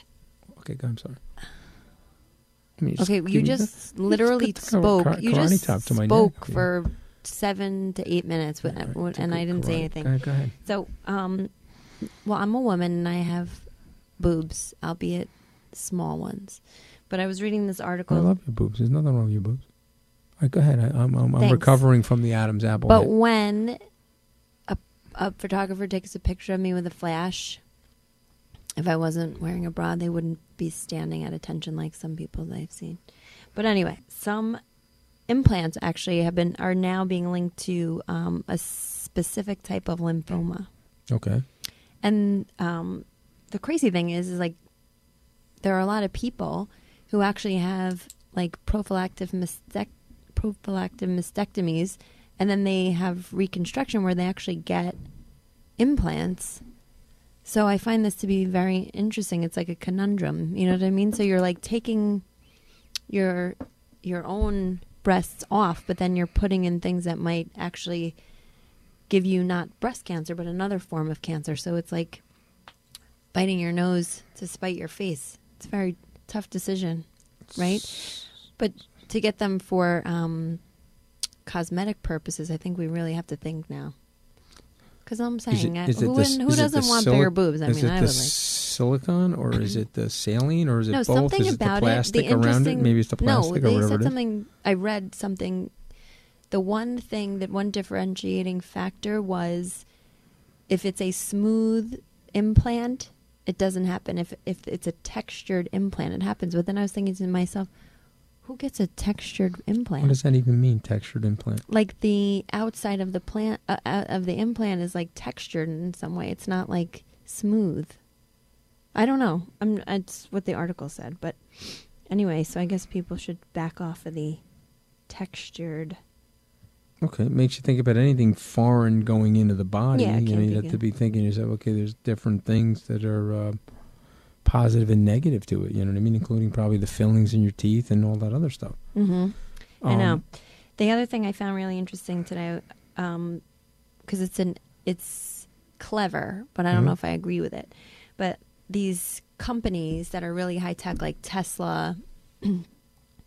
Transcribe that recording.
okay, go. I'm sorry. I mean, okay, you just literally spoke. you just top to my spoke for seven to eight minutes, with, and I didn't say anything. Go ahead, go ahead. So, um, well, I'm a woman and I have boobs, albeit small ones. But I was reading this article. I love your boobs. There's nothing wrong with your boobs. right, go ahead. I, I'm, I'm, I'm recovering from the Adam's apple. But hit. when a, a photographer takes a picture of me with a flash, if I wasn't wearing a bra, they wouldn't be standing at attention like some people that I've seen. But anyway, some implants actually have been are now being linked to um, a specific type of lymphoma. okay. And um, the crazy thing is, is like there are a lot of people who actually have like prophylactic mastec- prophylactic mastectomies, and then they have reconstruction where they actually get implants. So I find this to be very interesting. It's like a conundrum. You know what I mean? So you're like taking your your own breasts off, but then you're putting in things that might actually give you not breast cancer, but another form of cancer. So it's like biting your nose to spite your face. It's very tough decision, right? But to get them for um, cosmetic purposes, I think we really have to think now. Because I'm it- saying, I- who, the- who it doesn't want silic- bigger boobs? I mean, it I would like. silicon or is it the saline or is it no, both? something is it about the plastic it. The around it? interesting- Maybe it's the plastic no, or they whatever said something. I read something. The one thing that one differentiating factor was if it's a smooth implant, it doesn't happen. If if it's a textured implant, it happens. But then I was thinking to myself, who gets a textured implant? What does that even mean? Textured implant. like the outside of the plant uh, uh, of the implant is like textured in some way. It's not like smooth. I don't know. I'm. It's what the article said, but anyway. So I guess people should back off of the textured. Okay, it makes you think about anything foreign going into the body. Yeah, you know, you have good. to be thinking to yourself, okay, there's different things that are uh, positive and negative to it. You know what I mean? Including probably the fillings in your teeth and all that other stuff. Mm-hmm. I know. Um, The other thing I found really interesting today, because it's an it's clever, but I don't Mhm. know if I agree with it. But these companies that are really high tech, like Tesla,